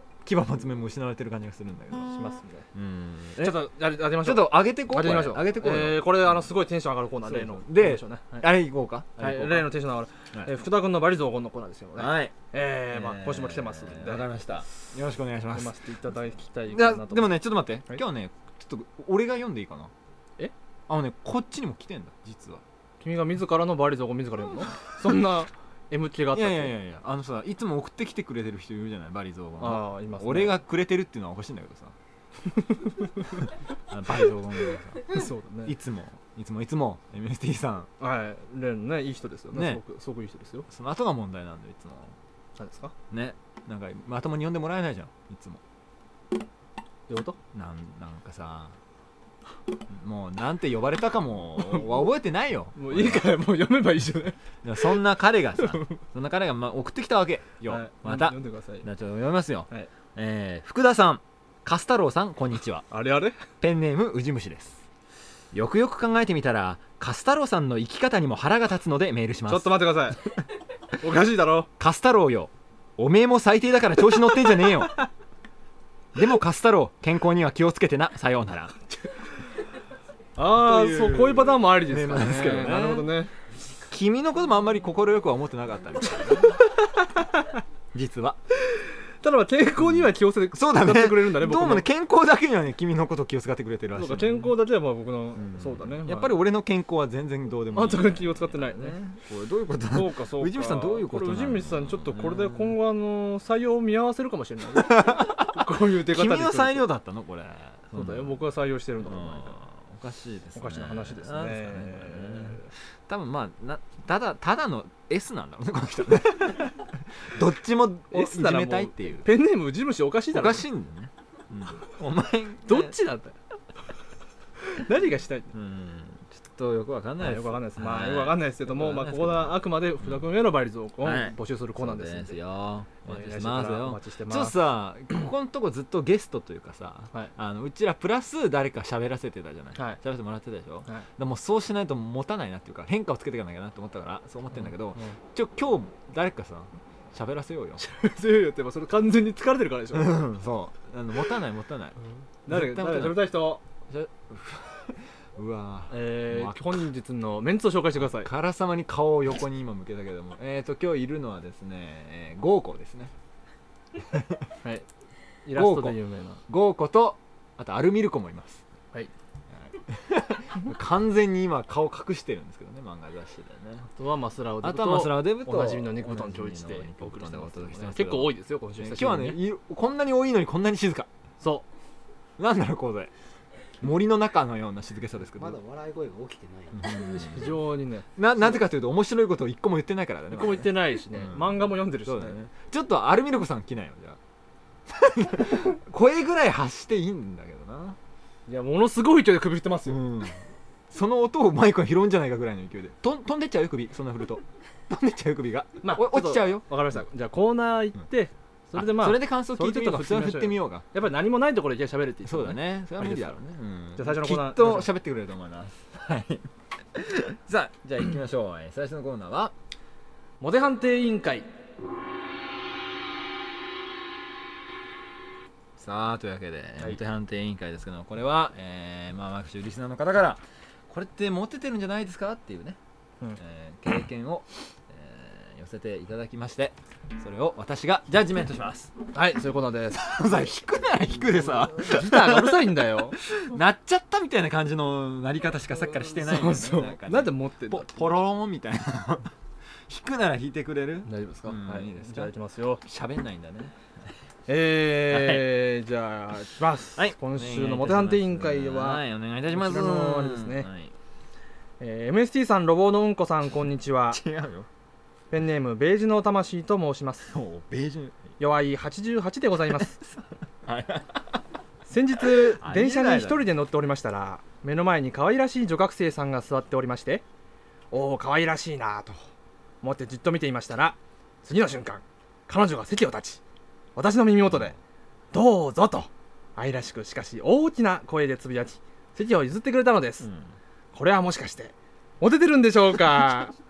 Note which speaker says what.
Speaker 1: 牙も爪も失われてる感じがするんだけど
Speaker 2: しますね
Speaker 1: うん
Speaker 2: ちょっとやりやりまし
Speaker 1: ちょ
Speaker 2: ょ
Speaker 1: っ
Speaker 2: う
Speaker 1: と上げてこう
Speaker 2: やりましょう
Speaker 1: これ上げてこうよ、
Speaker 2: えーこれあのすごいテンション上がるコーナー
Speaker 1: そう
Speaker 2: 例の
Speaker 1: で
Speaker 2: やりましょうねはい
Speaker 1: あれ行こうか
Speaker 2: はい
Speaker 1: あれ
Speaker 2: 例
Speaker 1: 行こ
Speaker 2: のテンション上が
Speaker 1: うか
Speaker 2: るえー福田君のバリ雑言のコーナーですよね
Speaker 1: はい
Speaker 2: え
Speaker 1: え
Speaker 2: ーまあ今週も来てますんで
Speaker 1: わかりましたよろしくお願いしま
Speaker 2: 読
Speaker 1: す
Speaker 2: ませていただきたい
Speaker 1: い
Speaker 2: か
Speaker 1: や
Speaker 2: なと
Speaker 1: でもねちょっと待って、
Speaker 2: はい
Speaker 1: 今日はねちょっと俺が読んでいいかな
Speaker 2: え
Speaker 1: あのねこっちにも来てんだ実は
Speaker 2: 君が自らのバリ雑言自ら読 むのそんな M 系があっ
Speaker 1: い
Speaker 2: たっ
Speaker 1: や
Speaker 2: け
Speaker 1: いやいやいやあのさいつも送ってきてくれてる人いるじゃないバリ雑言
Speaker 2: ああいますね
Speaker 1: 俺がくれてるっていうのはおかしいんだけどさあ倍増ごめんなさ
Speaker 2: そうだ
Speaker 1: いい
Speaker 2: ね
Speaker 1: つもいつもいつも MST さん
Speaker 2: はいレンねいい人ですよね
Speaker 1: ね
Speaker 2: すごくすごくいい人ですよ
Speaker 1: その後が問題なんだよいつも
Speaker 2: 何ですか
Speaker 1: ねなんかまともに呼んでもらえないじゃんいつも
Speaker 2: どういうこ
Speaker 1: なんなんかさもうなんて呼ばれたかもは覚えてないよ
Speaker 2: ともういいからもう読めばいいじゃない
Speaker 1: でもそんな彼がさそんな彼がま送ってきたわけよ、
Speaker 2: はい
Speaker 1: また
Speaker 2: 読んでください
Speaker 1: じゃあちょっと読みますよ、
Speaker 2: はい
Speaker 1: えー福田さんカス太郎さんこんにちは
Speaker 2: あれあれ
Speaker 1: ペンネームウジ虫ですよくよく考えてみたらカス太郎さんの生き方にも腹が立つのでメールします
Speaker 2: ちょっと待ってくださ いおかしいだろ
Speaker 1: カス太郎よおめえも最低だから調子乗ってんじゃねえよでもカス太郎健康には気をつけてなさようなら
Speaker 2: ああ
Speaker 1: という
Speaker 2: そうこういうパターンもありですか
Speaker 1: ね
Speaker 2: ら
Speaker 1: なんですけど
Speaker 2: ね
Speaker 1: ね
Speaker 2: なるほどね
Speaker 1: 君のこともあんまり快くは思ってなかったみたいな 実は
Speaker 2: ただまあ健康には気をつけて
Speaker 1: そうだね
Speaker 2: 使ってくれるんだね僕
Speaker 1: どうもね健康だけにはね君のことを気を使ってくれてるら
Speaker 2: そ
Speaker 1: し
Speaker 2: う
Speaker 1: い
Speaker 2: か
Speaker 1: ね
Speaker 2: 健康だけはまあ僕の
Speaker 1: ん
Speaker 2: そうだね
Speaker 1: やっぱり俺の健康は全然どうでもい
Speaker 2: あ
Speaker 1: い
Speaker 2: んたが気を使ってないね
Speaker 1: これどういうことだ
Speaker 2: そうかそうか
Speaker 1: 藤光さんどういうことな
Speaker 2: れ
Speaker 1: の
Speaker 2: 藤光さんちょっとこれで今後あの採用を見合わせるかもしれ ないねこういう出方で来る
Speaker 1: 君
Speaker 2: と
Speaker 1: の裁量だったのこれ
Speaker 2: そうだよ
Speaker 1: ん
Speaker 2: 僕は採用してるんだ
Speaker 1: う
Speaker 2: から
Speaker 1: ん
Speaker 2: お前が
Speaker 1: おかしいです
Speaker 2: お
Speaker 1: ね
Speaker 2: かしな話です
Speaker 1: なん
Speaker 2: ね
Speaker 1: か多分まあなただただの S なんだろうねこの 人ねどっちも
Speaker 2: S
Speaker 1: い
Speaker 2: な
Speaker 1: じ
Speaker 2: らもう
Speaker 1: めたいっていう
Speaker 2: ペンネームジムシおかしいだ
Speaker 1: お
Speaker 2: ろ
Speaker 1: かしいんだよね、うんお前
Speaker 2: どっちなんだよ 何がしたいんだよ
Speaker 1: うんちょっとよくわかんな
Speaker 2: は
Speaker 1: いで
Speaker 2: いよ
Speaker 1: す
Speaker 2: くわかんないですまあよくわかん
Speaker 1: ない
Speaker 2: ないですけども
Speaker 1: よく
Speaker 2: まあ
Speaker 1: わかんないです
Speaker 2: こ
Speaker 1: けど
Speaker 2: こはあくまで福田君への倍率を
Speaker 1: はい
Speaker 2: 募集するコーナーですんで
Speaker 1: よお
Speaker 2: お願
Speaker 1: 待
Speaker 2: い
Speaker 1: ち
Speaker 2: し
Speaker 1: してて
Speaker 2: ま
Speaker 1: ますす
Speaker 2: よお
Speaker 1: よ
Speaker 2: 待ちしてま
Speaker 1: ちょっと
Speaker 2: す
Speaker 1: さここのとこずっとゲストというかさ
Speaker 2: はい
Speaker 1: あのうちらプラス誰か喋らせてたじゃない、
Speaker 2: はい
Speaker 1: 喋らせてもらってたでしょ、だか
Speaker 2: はい
Speaker 1: らもうそうしないと持たないなっていうか変化をつけていかなきゃなと思ったからそう思ってんだけど、
Speaker 2: うん
Speaker 1: ちょ今日誰かさ喋らせようよ
Speaker 2: 強いよ ってもうそれ完全に疲れてるからでしょ
Speaker 1: うんそうあの持たない持たない
Speaker 2: 誰
Speaker 1: 絶対
Speaker 2: 誰喋り
Speaker 1: 持たない
Speaker 2: たい人
Speaker 1: じゃうわぁ
Speaker 2: え
Speaker 1: もう
Speaker 2: ー、本日のメンツを紹介してください
Speaker 1: からさまに顔を横に今向けたけどもえーと今日いるのはですね、えー、豪子ですね
Speaker 2: はいイラストで有名な
Speaker 1: 豪子とあとアルミルコもいます
Speaker 2: はい
Speaker 1: はい 完全に今顔隠してるんですけどね漫画雑誌でね
Speaker 2: あとはマスラオデ
Speaker 1: あ
Speaker 2: ブ
Speaker 1: とはマス
Speaker 2: と
Speaker 1: ラオデブと
Speaker 2: おなじみの肉豚長一でお
Speaker 1: お
Speaker 2: 送
Speaker 1: 送
Speaker 2: り
Speaker 1: り
Speaker 2: し
Speaker 1: してて
Speaker 2: ます,、
Speaker 1: ます
Speaker 2: 結構多
Speaker 1: い
Speaker 2: いですよ今週
Speaker 1: 今日はね
Speaker 2: 久しぶりに
Speaker 1: いこんなに多いのにこんなに静か
Speaker 2: そ
Speaker 1: なんだろうこれ森の中のような静けさですけど
Speaker 3: まだ笑い声が起きてない。
Speaker 2: う非常にね
Speaker 1: ななぜかというと面白いことを一個も言ってないからだね
Speaker 2: 一個も言ってないしね、
Speaker 1: うん
Speaker 2: 漫画も読んでるしね
Speaker 1: そうだねちょっとアルミルコさん来ないよじゃあ 声ぐらい発していいんだけどな、
Speaker 2: いやものすごい勢いで首振ってますよ、
Speaker 1: その音をマイクが拾うんじゃないかぐらいの勢いでとん飛んでっちゃうよ首そんな振ると飛んでっちゃうよ首が、
Speaker 2: まあ
Speaker 1: お落ちちゃうよ
Speaker 2: わかりましたじゃあコーナー行って、それでまあ
Speaker 1: それで感想聞いてみようか普
Speaker 2: そ
Speaker 1: 通
Speaker 2: れ
Speaker 1: は
Speaker 2: でちょ
Speaker 1: 振っ
Speaker 2: っと
Speaker 1: てみようか
Speaker 2: やっぱり何もないところでいきなり喋るって言ってた
Speaker 1: そう
Speaker 2: もん
Speaker 1: だねそれは無理だろうね、うん
Speaker 2: じゃあ最初のコーナー
Speaker 1: きっと喋ってくれると思いますはい さあじゃあ行きまし ょうえー最初のコーナーは
Speaker 2: モテ判定委員会
Speaker 1: さあというわけで、
Speaker 2: はい
Speaker 1: モテ判定委員会ですけどもこれは、えーまあ、毎週リスナーの方からこれってモテてるんじゃないですかっていうね、
Speaker 2: うん
Speaker 1: えー経験を、えー寄せていただきましてそれを私がジャッジメントします
Speaker 2: はいそういうコーナ ーです
Speaker 1: さ引くなら引くで さ
Speaker 2: ギターがうるさいんだ よ
Speaker 1: なっちゃったみたいな感じのなり方しかさっきからしてないんだよねなんかね
Speaker 2: なんで持ってん
Speaker 1: ポ
Speaker 2: の
Speaker 1: ポローンみたいな 引くなら引いてくれる
Speaker 2: 大丈夫ですか、
Speaker 1: うん
Speaker 2: はい
Speaker 1: いいですか
Speaker 2: じゃあいきますよ
Speaker 1: 喋んないんだね
Speaker 2: えーじゃあいきます、今週のモテ判定委員会は、
Speaker 1: はいお願いいたします
Speaker 2: こちらのあれですね
Speaker 1: はい
Speaker 2: えー MST さんロボのうんこさんこんにちは
Speaker 1: 違うよ
Speaker 2: ペンネームベージュの魂と申します
Speaker 1: もうベージュ
Speaker 2: 弱い88でございます
Speaker 1: はい
Speaker 2: 先日
Speaker 1: ありえないだろ
Speaker 2: 電車に一人で乗っておりましたら目の前に可愛らしい女学生さんが座っておりましておお可愛らしいなぁと思ってじっと見ていましたら次の瞬間彼女が席を立ち私の耳元で「どうぞ」と愛らしくしかし大きな声でつぶやき席を譲ってくれたのです、これはもしかしてモテてるんでしょう か